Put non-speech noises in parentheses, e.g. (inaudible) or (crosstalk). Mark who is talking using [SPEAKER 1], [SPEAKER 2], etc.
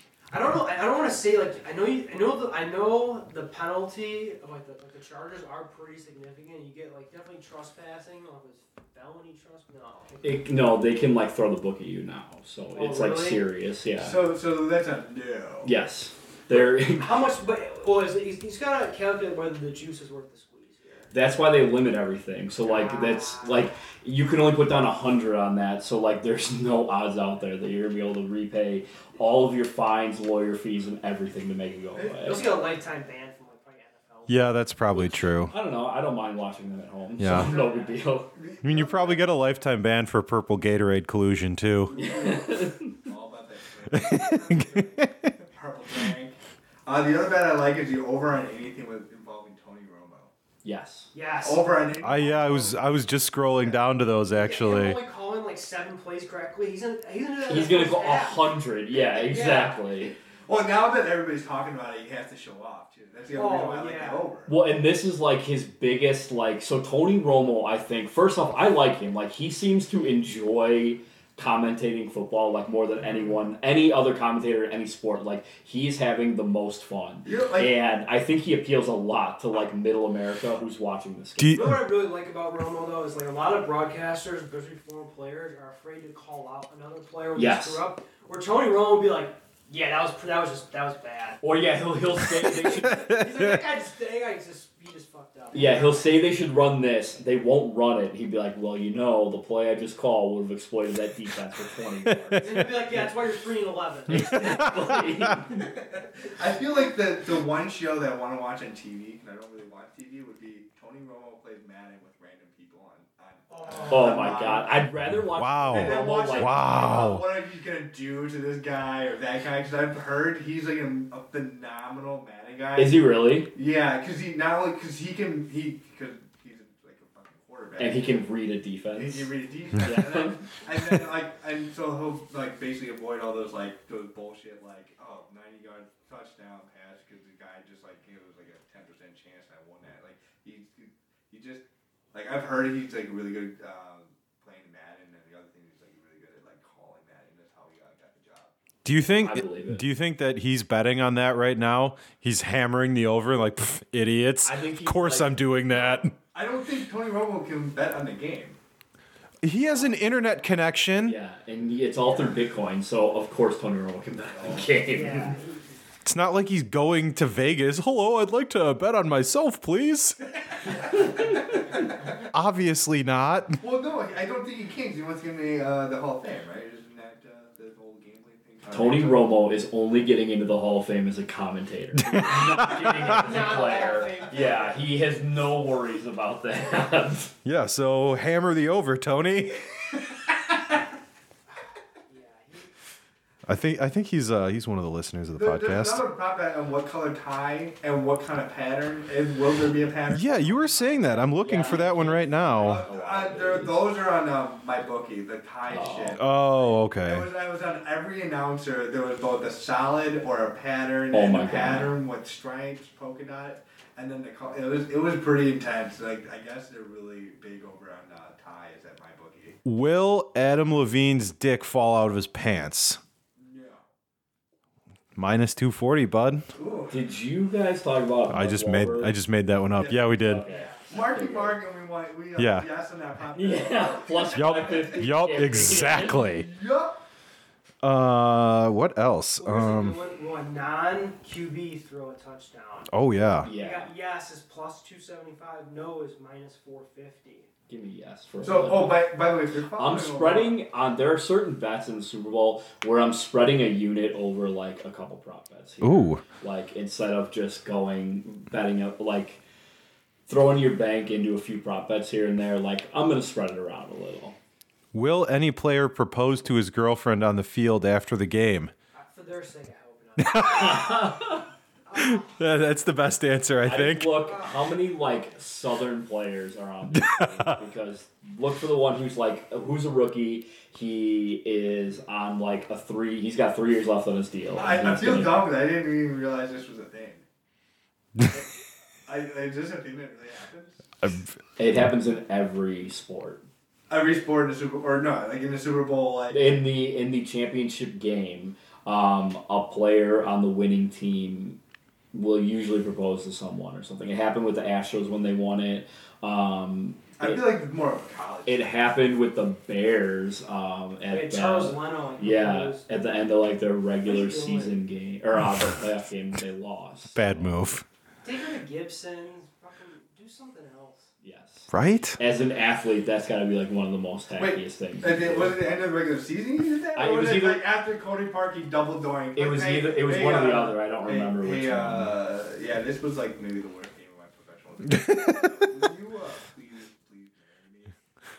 [SPEAKER 1] I don't know. I I don't want to say like I know. You, I know. The, I know the penalty of like the, like the charges are pretty significant. You get like definitely trespassing. Or if it's felony trespass. No.
[SPEAKER 2] It, no, they can like throw the book at you now, so
[SPEAKER 1] Oh,
[SPEAKER 2] it's like
[SPEAKER 1] really?
[SPEAKER 2] serious. Yeah.
[SPEAKER 3] So, so that's a no.
[SPEAKER 2] yes, they're. (laughs)
[SPEAKER 1] How much? But well, is it, he's, he's got to calculate whether the juice is worth the squeeze here.
[SPEAKER 2] That's why they limit everything. So like that's like you can only put down a hundred on that. So like (laughs) there's no odds out there that you're gonna be able to repay all of your fines, lawyer fees, and everything to make it go
[SPEAKER 1] He's
[SPEAKER 2] away.
[SPEAKER 1] got a lifetime ban from like probably NFL.
[SPEAKER 4] Yeah, that's probably true.
[SPEAKER 2] I don't know. I don't mind watching them at home.
[SPEAKER 4] Yeah.
[SPEAKER 2] So (laughs) no big deal.
[SPEAKER 4] I mean, you probably get a lifetime ban for purple Gatorade collusion too.
[SPEAKER 3] All about that. Purple drink. Uh, the other bet I like is the over on anything with involving Tony Romo.
[SPEAKER 2] Yes.
[SPEAKER 1] Yes.
[SPEAKER 4] Oh,
[SPEAKER 3] Over on anything.
[SPEAKER 4] I yeah, I was I was just scrolling down to those
[SPEAKER 1] If
[SPEAKER 4] actually.
[SPEAKER 1] I'm only calling like seven plays correctly. He's in. He's, in
[SPEAKER 2] He's gonna go a
[SPEAKER 1] Yeah.
[SPEAKER 2] hundred. Yeah. Exactly.
[SPEAKER 3] Well, now that everybody's talking about it, he has to show off too. That's the other reason
[SPEAKER 1] Oh,
[SPEAKER 3] why I like
[SPEAKER 1] yeah.
[SPEAKER 3] the over.
[SPEAKER 2] Well, and this is like his biggest like. So Tony Romo, I think. First off, I like him. Like he seems to enjoy commentating football like more than anyone, any other commentator in any sport. Like he's having the most fun,
[SPEAKER 3] You know, like-
[SPEAKER 2] and I think he appeals a lot to like middle America who's watching this.
[SPEAKER 4] Do
[SPEAKER 2] (laughs)
[SPEAKER 1] You
[SPEAKER 4] you,
[SPEAKER 1] know what I really like about Romo though is like a lot of broadcasters, especially former players, are afraid to call out another player when
[SPEAKER 2] Yes.
[SPEAKER 1] they screw up. Where Tony Romo would be like, "Yeah, that was pr- that was just that was
[SPEAKER 2] (laughs)
[SPEAKER 1] bad."
[SPEAKER 2] Or yeah, he'll he'll say they
[SPEAKER 4] (laughs)
[SPEAKER 2] should.
[SPEAKER 1] He's like, "That guy just that guy just he just fucked up."
[SPEAKER 2] Yeah, he'll say they should run this. They won't run it. He'd be like, "Well, you know, the play I just called would have exploited that defense for twenty yards." (laughs)
[SPEAKER 1] And he'd be like, "Yeah, that's why you're three and 11.
[SPEAKER 3] I feel like the, the one show that I want to watch on TV, and I don't really watch TV, would be Tony Romo plays Madden with random people on. on
[SPEAKER 2] Oh my god, I'd rather watch.
[SPEAKER 4] Wow.
[SPEAKER 3] And then
[SPEAKER 2] Romo,
[SPEAKER 3] watch
[SPEAKER 2] like,
[SPEAKER 3] like,
[SPEAKER 4] Oh, Wow.
[SPEAKER 3] What are you gonna do to this guy or that guy? Because I've heard he's like a, a phenomenal Madden guy.
[SPEAKER 2] Is he really?
[SPEAKER 3] Yeah, because he not only because he can he because he's like a fucking quarterback.
[SPEAKER 2] And he can read a
[SPEAKER 3] And he
[SPEAKER 2] defense.
[SPEAKER 3] can
[SPEAKER 2] (laughs)
[SPEAKER 3] read defense. and, then, and then like and so he'll like basically avoid all those like those bullshit like oh 90 yard touchdown pass because the guy just like it was like a ten percent chance I won that like he he just like I've heard he's like really good um, playing Madden and the other thing is like really good at like calling Madden. That's how he got, got the job.
[SPEAKER 4] do you
[SPEAKER 2] I believe it.
[SPEAKER 4] think do you think that he's betting on that right now? He's hammering the over and like "Pff, idiots.
[SPEAKER 2] I think
[SPEAKER 4] of
[SPEAKER 2] he's
[SPEAKER 4] course
[SPEAKER 2] like-
[SPEAKER 4] I'm doing that.
[SPEAKER 3] I don't think Tony Romo can bet on the game.
[SPEAKER 4] He has an internet connection.
[SPEAKER 2] Yeah, and it's all through Bitcoin, so of course Tony Romo can bet on the game.
[SPEAKER 1] Yeah.
[SPEAKER 4] It's not like he's going to Vegas. Hello, I'd like to bet on myself, please. (laughs) Obviously not.
[SPEAKER 3] Well, no, I I don't think he can. 'cause He wants to get in the, uh, the Hall of Fame, right? Isn't that uh, the whole gambling thing?
[SPEAKER 2] Tony Romo is only getting into the Hall of Fame as a commentator. He's (laughs) not getting in as a
[SPEAKER 1] Not a Hall of
[SPEAKER 2] player.
[SPEAKER 1] Fame.
[SPEAKER 2] Yeah, he has no worries about that.
[SPEAKER 4] Yeah, so hammer the over, Tony.
[SPEAKER 1] Yeah, he-
[SPEAKER 4] I think I think he's uh he's one of the listeners of the
[SPEAKER 3] There- There's
[SPEAKER 4] podcast.
[SPEAKER 3] another prop bet on what color tie and what kind of pattern, and will there be a pattern?
[SPEAKER 4] Yeah, you were saying that. I'm looking
[SPEAKER 2] Yeah.
[SPEAKER 4] for that one right now.
[SPEAKER 3] Uh, uh, there- those are on uh, my bookie, the tie shit.
[SPEAKER 4] Oh,
[SPEAKER 3] It
[SPEAKER 4] okay.
[SPEAKER 3] was, I was on every announcer. There was both a solid or a pattern,
[SPEAKER 2] Oh
[SPEAKER 3] and
[SPEAKER 2] my
[SPEAKER 3] a
[SPEAKER 2] God.
[SPEAKER 3] pattern with stripes, polka dot, and then the col- it was it was pretty intense. Like I guess they're really big over on uh, ties at my bookie.
[SPEAKER 4] Will Adam Levine's dick fall out of his pants?
[SPEAKER 3] Yeah.
[SPEAKER 4] Minus 240, bud.
[SPEAKER 3] Ooh.
[SPEAKER 2] (laughs) Did you guys talk about?
[SPEAKER 4] I
[SPEAKER 2] Mark
[SPEAKER 4] just made
[SPEAKER 2] Wahlberg?
[SPEAKER 4] I just made that one up. Yeah, we did.
[SPEAKER 2] Okay.
[SPEAKER 3] Marky Mark and we want we uh,
[SPEAKER 4] Yeah.
[SPEAKER 3] yes on that pop.
[SPEAKER 2] Yeah, plus
[SPEAKER 4] Yup.
[SPEAKER 2] 550.
[SPEAKER 4] Yup, exactly.
[SPEAKER 3] Yup.
[SPEAKER 4] Uh what else?
[SPEAKER 1] what was it?
[SPEAKER 4] Um
[SPEAKER 1] Will- will a non QB throw a touchdown?
[SPEAKER 4] oh yeah.
[SPEAKER 1] You
[SPEAKER 2] Yeah,
[SPEAKER 1] got yes is plus two seventy five. No is minus four fifty.
[SPEAKER 2] give me yes for. a
[SPEAKER 3] So,
[SPEAKER 2] minute.
[SPEAKER 3] oh, by, by the way, if you're
[SPEAKER 2] I'm
[SPEAKER 3] following along-
[SPEAKER 2] spreading on. There are certain bets in the Super Bowl where I'm spreading a unit over like a couple prop bets. here.
[SPEAKER 4] Ooh.
[SPEAKER 2] Like instead of just going betting up, like throwing your bank into a few prop bets here and there. Like I'm gonna spread it around a little.
[SPEAKER 4] Will any player propose to his girlfriend on the field after the game? (laughs)
[SPEAKER 1] Uh, For their sake, I hope
[SPEAKER 2] (laughs)
[SPEAKER 1] not.
[SPEAKER 4] Uh, That's the best answer, I
[SPEAKER 2] I
[SPEAKER 4] think.
[SPEAKER 2] look how many like Southern players are on this team, because look for the one who's like who's a rookie. He is on like a three. He's got three years left on his deal.
[SPEAKER 3] I,
[SPEAKER 2] and
[SPEAKER 3] I
[SPEAKER 2] he's
[SPEAKER 3] feel
[SPEAKER 2] gonna-
[SPEAKER 3] dumb because I didn't even realize this was a thing. I, is this a thing that really happens?
[SPEAKER 2] It happens in every sport.
[SPEAKER 3] Every sport in the Super or no, like in the Super Bowl, like
[SPEAKER 2] in the in the championship game um, a player on the winning team will usually propose to someone or something. It happened with the Astros when they won it. Um,
[SPEAKER 3] I feel like it's more of a college.
[SPEAKER 2] it happened with the Bears um, at
[SPEAKER 1] Hey,
[SPEAKER 2] the-
[SPEAKER 1] Charles Leno. like,
[SPEAKER 2] yeah,
[SPEAKER 1] was-
[SPEAKER 2] at the end of like their regular
[SPEAKER 1] What you doing?
[SPEAKER 2] season game or uh, the playoff game they lost.
[SPEAKER 5] Bad move.
[SPEAKER 1] Take her to Gibson. Fucking do something else.
[SPEAKER 2] Yes.
[SPEAKER 5] Right?
[SPEAKER 2] As an athlete, that's got to be like one of the most
[SPEAKER 3] Wait,
[SPEAKER 2] happiest things.
[SPEAKER 3] And it, was it the end of the regular season he did that?
[SPEAKER 2] I-
[SPEAKER 3] or
[SPEAKER 2] it
[SPEAKER 3] was
[SPEAKER 2] was
[SPEAKER 3] it
[SPEAKER 2] either-
[SPEAKER 3] like after Cody Park he double doing?
[SPEAKER 2] It was either it was one or the other. I don't
[SPEAKER 3] uh, Hey,
[SPEAKER 2] remember
[SPEAKER 3] hey,
[SPEAKER 2] which one.
[SPEAKER 3] uh, Yeah, this was like maybe the worst game of my professional life. Will you uh, please, please marry me?